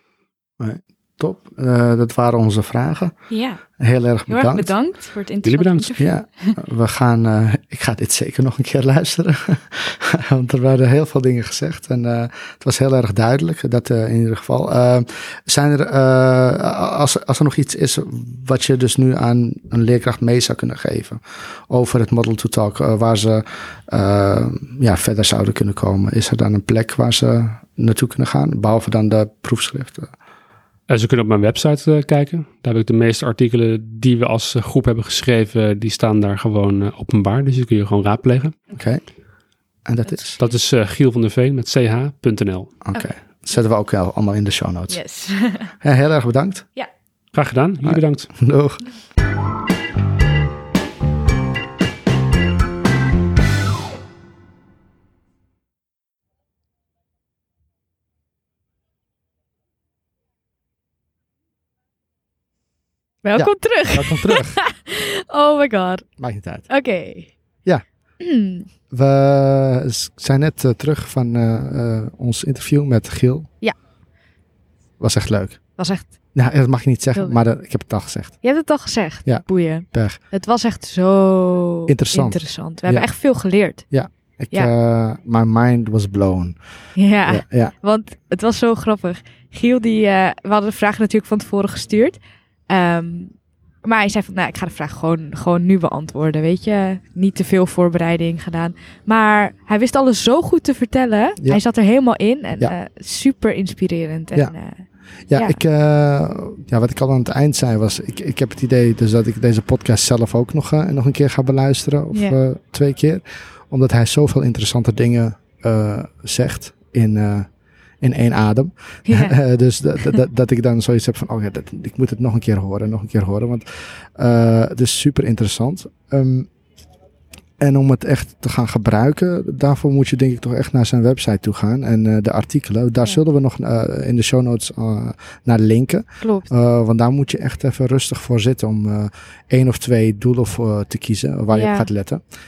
Top. Eh, dat waren onze vragen. Ja, Heel erg heel erg bedankt. bedankt voor het Jullie interessante bedankt. interview. Ja, we gaan. eh, ik ga dit zeker nog een keer luisteren. Want er werden heel veel dingen gezegd. En eh, het was heel erg duidelijk. Dat in ieder geval. Zijn er. als, als er nog iets is. wat je dus nu aan een leerkracht mee zou kunnen geven. over het Model to Talk. waar ze. ja, verder zouden kunnen komen. Is er dan een plek waar ze naartoe kunnen gaan? Behalve dan de proefschriften. Eh, ze kunnen op mijn website eh, kijken. Daar heb ik de meeste artikelen die we als eh, groep hebben geschreven, die staan daar gewoon openbaar. Dus die kun je gewoon raadplegen. Oké. En dat is. Dat is eh, Giel van der Veen met ch.nl. Oké. Dat zetten we ook wel allemaal in de show notes. Yes. Ja, heel erg bedankt. Graag gedaan. Jullie bedankt. Doeg. Welkom terug. Welkom terug. Oh my god. Maakt niet uit. Oké. Ja. We zijn net eh, terug van eh, eh, ons interview met Giel. Ja. Was echt leuk. Was echt... Nou, dat mag je niet zeggen, maar dat- ik heb het al gezegd. Je hebt het al gezegd. Ja. Boeien. Pech. Het was echt zo Interessant. interessant. We hebben Ja. echt veel geleerd. Ik, eh, my mind was blown. Ja. Ja, ja. Want het was zo grappig. Giel, die, we hadden de vraag natuurlijk van tevoren gestuurd. Ehm, maar hij zei van, nou, ik ga de vraag gewoon, gewoon nu beantwoorden, weet je. Niet te veel voorbereiding gedaan. Maar hij wist alles zo goed te vertellen. Ja. Hij zat er helemaal in. En Ja. eh, super inspirerend. En, Ja. eh, Ja, Ja. Ik, eh, ja, wat ik al aan het eind zei was, ik, ik heb het idee dus dat ik deze podcast zelf ook nog, eh, nog een keer ga beluisteren. Of twee keer. Omdat hij zoveel interessante dingen zegt in, in één adem. Eh, dus dat, dat, dat ik dan zoiets heb van, oh ja, dat, ik moet het nog een keer horen, nog een keer horen. Want eh, het is super interessant. Ehm, en om het echt te gaan gebruiken, daarvoor moet je denk ik toch echt naar zijn website toe gaan. En eh, de artikelen, daar Ja. zullen we nog in de show notes naar linken. Klopt. Want daar moet je echt even rustig voor zitten om één of twee doelen voor te kiezen waar je op gaat letten.